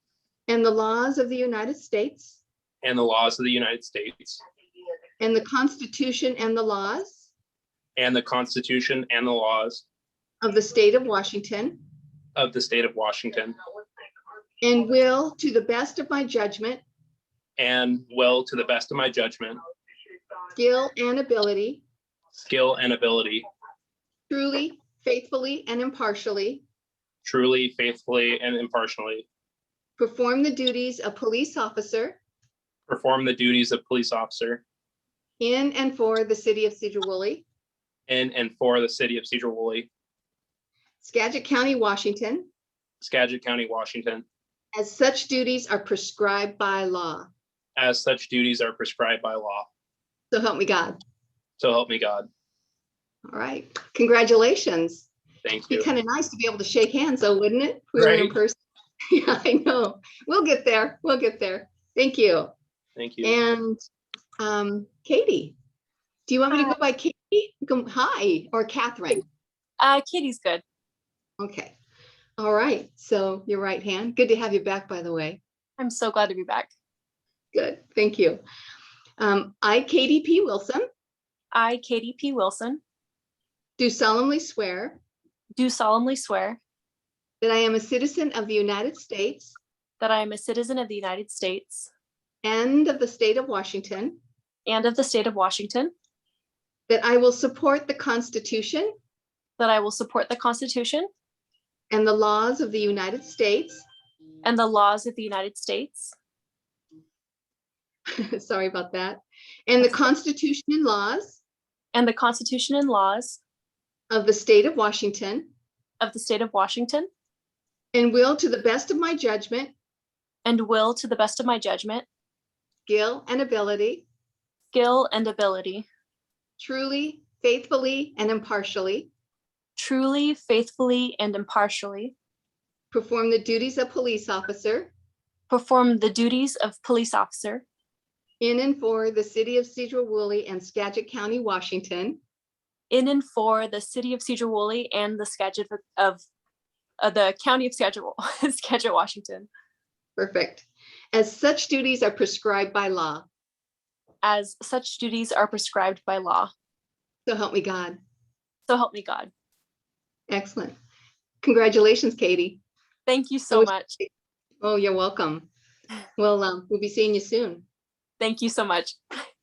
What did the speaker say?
and the laws of the United States and the laws of the United States and the Constitution and the laws and the Constitution and the laws of the state of Washington of the state of Washington and will, to the best of my judgment, and will, to the best of my judgment, skill, and ability, skill, and ability, truly, faithfully, and impartially, truly, faithfully, and impartially, perform the duties of police officer perform the duties of police officer in and for the city of Cedar Woolley, in and for the city of Cedar Woolley, Skagit County, Washington, Skagit County, Washington, as such duties are prescribed by law. as such duties are prescribed by law. So help me God. So help me God. All right. Congratulations. Thank Be you. kind of nice to be able to shake hands, though, wouldn't it? If we were in Right. person. Yeah, I know. We'll get there. We'll get there. Thank you. Thank you. And um, Katie, do you want me to go by Katie? Go- Hi, or Catherine? Uh, Kitty's good. Okay. All right. So your right hand. Good to have you back, by the way. I'm so glad to be back. Good. Thank you. Um, I, Katie P. Wilson, I, Katie P. Wilson, do solemnly swear do solemnly swear that I am a citizen of the United States that I am a citizen of the United States and of the state of Washington, and of the state of Washington, that I will support the Constitution that I will support the Constitution and the laws of the United States, and the laws of the United States sorry about that, and the Constitution and laws and the Constitution and laws of the state of Washington, of the state of Washington, and will, to the best of my judgment, and will, to the best of my judgment, skill, and ability, skill, and ability, truly, faithfully, and impartially, truly, faithfully, and impartially, perform the duties of police officer perform the duties of police officer in and for the city of Cedar Woolley and Skagit County, Washington, in and for the city of Cedar Woolley and the Skagit of, of the county of Skagit, Skagit, Washington, perfect, as such duties are prescribed by law. as such duties are prescribed by law. So help me God. So help me God. Excellent. Congratulations, Katie. Thank you So so it's- much. Oh, you're welcome. Well, um, we'll be seeing you soon. Thank you so much.